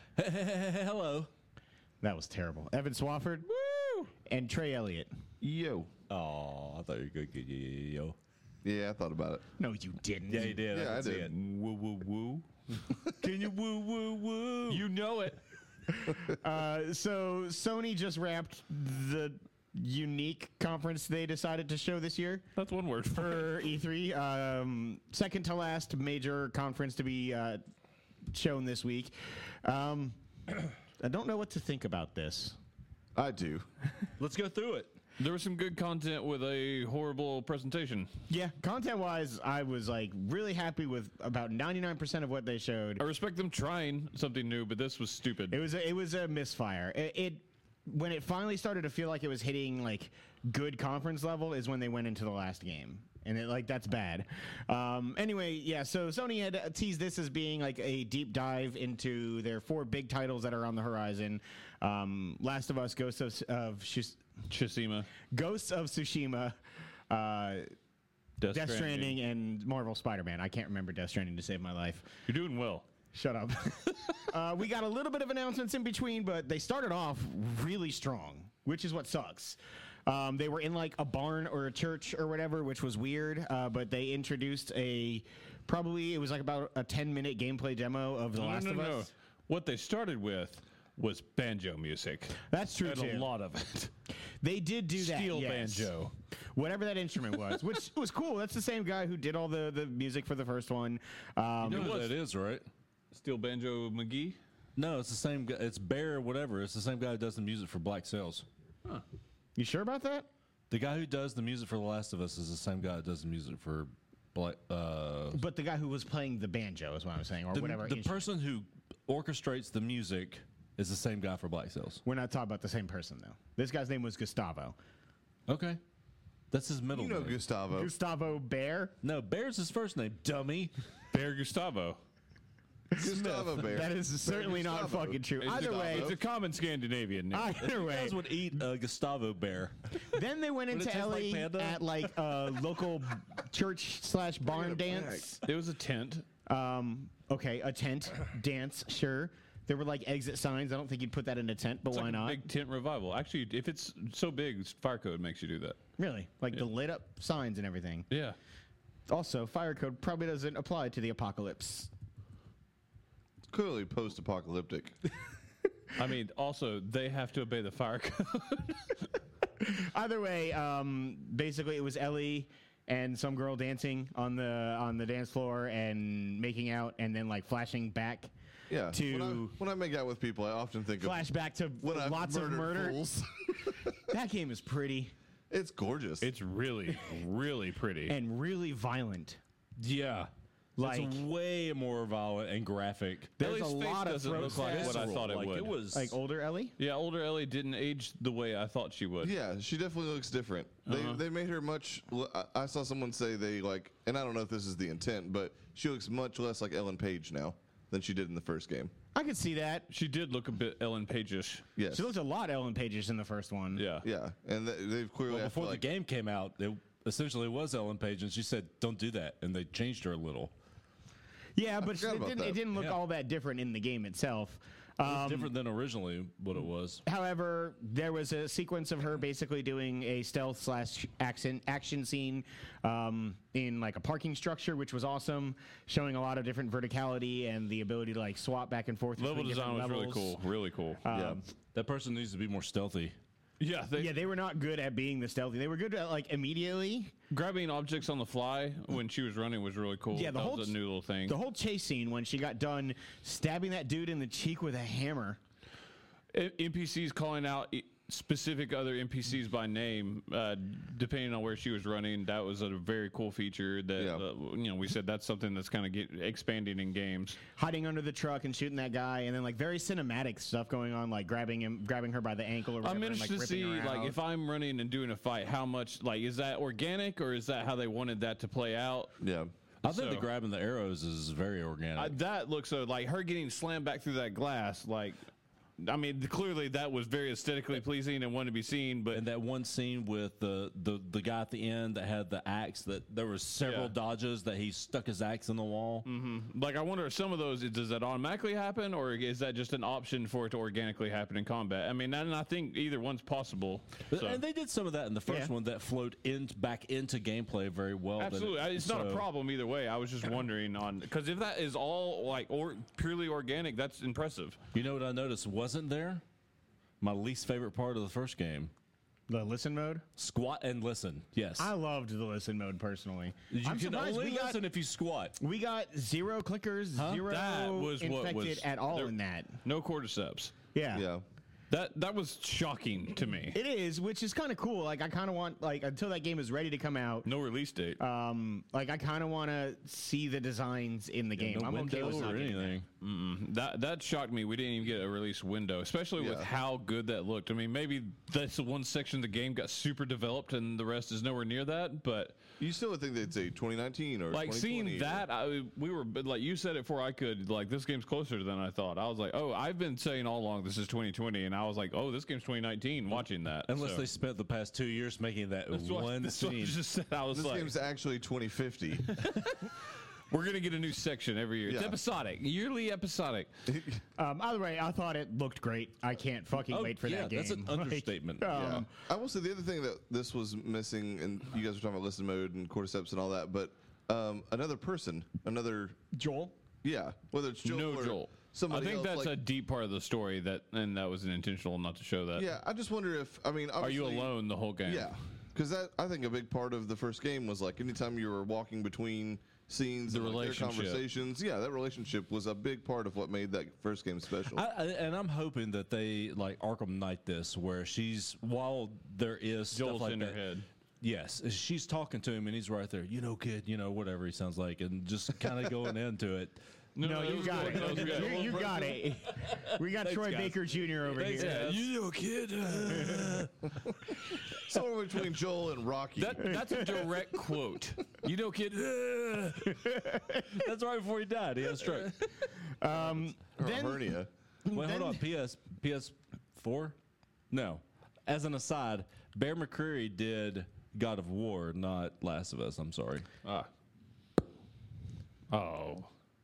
Hello. That was terrible. Evan Swafford. Woo! And Trey Elliott. Yo. Oh, I thought you were good. Yo, yo, yo. Yeah, I thought about it. No, you didn't. Yeah, you did. Yeah, I, I can see did. it. Woo, woo, woo. Can you woo, woo, woo? You know it. Uh, so Sony just wrapped the unique conference they decided to show this year. That's one word for for E3. Um, second to last major conference to be uh, shown this week. Um, I don't know what to think about this. I do. Let's go through it. There was some good content with a horrible presentation. Yeah, content wise, I was like really happy with about 99% of what they showed. I respect them trying something new, but this was stupid. It was a, it was a misfire. It, it when it finally started to feel like it was hitting like good conference level is when they went into the last game. And it, like that's bad. Um, anyway, yeah. So Sony had uh, teased this as being like a deep dive into their four big titles that are on the horizon: um, Last of Us, Ghost of, of Shus- Chisima, Ghosts of Tsushima, uh, Death Death, Stranding. Stranding, and Marvel Spider-Man. I can't remember Death Stranding to save my life. You're doing well. Shut up. uh, we got a little bit of announcements in between, but they started off really strong, which is what sucks. Um, they were in like a barn or a church or whatever, which was weird. Uh, but they introduced a probably it was like about a ten minute gameplay demo of The No, no, Last no, of no. Us. What they started with was banjo music. That's true And a too. lot of it. They did do that. Steel yes. banjo. whatever that instrument was, which was cool. That's the same guy who did all the the music for the first one. Um, You know was- what that is, right? Steel banjo McGee. No, it's the same guy. It's Bear, whatever. It's the same guy who does the music for Black Sails. you sure about that? The guy who does the music for The Last of Us is the same guy that does the music for Black. Uh, But the guy who was playing the banjo is what I'm saying, or the whatever. the instrument. person who orchestrates the music is the same guy for Black Sails. We're not talking about the same person though. This guy's name was Gustavo. Okay, that's his middle You know name. Gustavo. Gustavo Bear. no, Bear's his first name. Dummy. Bear Gustavo. Gustavo Bear. That is certainly not Gustavo. fucking true. It's Either a, way, it's a common Scandinavian name. either You way. guys would eat a E, uh, Gustavo bear. Then they went Would into it taste like Ellie panda? at like a local church slash barn it back. dance. it was a tent. Um, okay, a tent dance, sure. There were like exit signs. I don't think you'd put that in a tent, but It's why like a not? Big tent revival. Actually, if it's so big, fire code makes you do that. Really, like the lit up signs and everything. Yeah. Also, fire code probably doesn't apply to the apocalypse. Clearly post apocalyptic. I mean, also they have to obey the fire code. Either way, um, basically it was Ellie and some girl dancing on the on the dance floor and making out, and then like flashing back. Yeah. When I, To when I make out with people, I often think of flashback to when I've lots of murdered murder. fools. That game is pretty it's gorgeous. It's really, really pretty. and really violent. Yeah. Like it's way more violent and graphic. there's a lot of doesn't throat look like what I Visceral, thought it like, would. It was like older Ellie. yeah, older Ellie didn't age the way I thought she would. yeah, she definitely looks different. They, they made her much. l- I- I saw someone say they like, and I don't know if this is the intent, but she looks much less like Ellen Page now than she did in the first game. I could see that. She did look a bit Ellen Page-ish. Yes. She looked a lot Ellen Pages in the first one. Yeah. yeah, and th- they've clearly well, I feel before like- the game came out, it essentially was Ellen Page, and she said, "Don't do that," and they changed her a little. yeah, but it forgot about didn't, it that. didn't look Yeah. all that different in the game itself. It was Um, different than originally what it was. However, there was a sequence of her basically doing a stealth slash action action scene um, in like a parking structure, which was awesome, showing a lot of different verticality and the ability to like swap back and forth. Level between design was different really levels. Um, cool. Really cool. yeah. That person needs to be more stealthy. yeah, they, Yeah, they were not good at being the stealthy. They were good at like immediately. grabbing objects on the fly when she was running was really cool. Yeah, the that whole was t- a new little thing. The whole chase scene when she got done stabbing that dude in the cheek with a hammer. I- NPCs calling out i- specific other NPCs by name, uh, depending on where she was running. That was a very cool feature. That Yeah. uh, you know, we said that's something that's kind of expanding in games. Hiding under the truck and shooting that guy, and then like very cinematic stuff going on, like grabbing him, grabbing her by the ankle or whatever. I'm and, interested like, to ripping see, her out. like, if I'm running and doing a fight, how much, like, is that organic or is that how they wanted that to play out? yeah. I think the So- grabbing the arrows is very organic. uh, I, that looks so, like, her getting slammed back through that glass, like, I mean, clearly that was very aesthetically pleasing and wanted to be seen, but And that one scene with the, the the guy at the end that had the axe that there were several Yeah. Mm-hmm. dodges that he stuck his axe in the wall. like I wonder if some of those does that automatically happen or is that just an option for it to organically happen in combat? I mean, and I think either one's possible. Th- so. And they did some of that in the first Yeah. one that flowed in back into gameplay very well. that it- Absolutely, I- it's not a so- problem either way. I was just wondering on because if that is all like or purely organic, that's impressive. You know what I noticed wasn't there? My least favorite part of the first game: The listen mode. squat and listen. Yes, I loved the listen mode personally. you I'm can surprised only we got listen if you squat. we got zero clickers, zero That was what infected was- at all there- in that. No cordyceps. Yeah. Yeah. That that was shocking to me. It is, which is kind of cool. Like I kind of want like until that game is ready to come out. No release date. Uh, Um, like I kind of want to see the designs in the game. No I'm okay window with not or getting anything. That that shocked me. We didn't even get a release window, especially with Yeah. how good that looked. I mean, maybe that's the one section of the game got super developed, and the rest is nowhere near that. But You still would think they'd say 2019 or like seeing 2020 that, I, we were but like you said it before I could. Like this game's closer than I thought. I was like, oh, I've been saying all along this is 2020, and I was like, oh, this game's 2019. Watching that, Unless So- they spent the past two years making that That's what- one that's what I scene. just said. I was This like, game's actually 2050. we're gonna get a new section every year. It's Yeah. episodic, yearly episodic. Um, either way, I thought it looked great. I can't fucking Oh, wait for yeah, that game. that's an Like, understatement. um, Yeah. I will say the other thing that this was missing, and you guys were talking about listen mode and cordyceps and all that, but um, another person, another, Joel. yeah, whether it's Joel no or Joel. somebody I think else, that's like- a deep part of the story that, and that was an intentional not to show that. yeah. I just wonder if I mean, Are you obviously- alone the whole game? Yeah, because that I think a big part of the first game was like anytime you were walking between scenes, The and, like, relationship. their conversations. Yeah, that relationship was a big part of what made that first game special. I, I, and I'm hoping that they like Arkham Knight this, where she's while there is Joel's stuff like in that, her head. Yes, she's talking to him, and he's right there. You know, kid. You know, whatever he sounds like, and just kind of going into it. No, that you was got good. That was it. good. You, you got it. We got Troy guys. Baker Jr. over here. Yeah, you know, kid. Somewhere between Joel and Rocky. That, that's a direct quote. You know, kid. uh, That's right before he died. He had a stroke. Um, or a then- hernia. Wait, Then- hold on. PS PS four? No. As an aside, Bear McCreary did God of War, not Last of Us. I'm sorry. ah. Oh.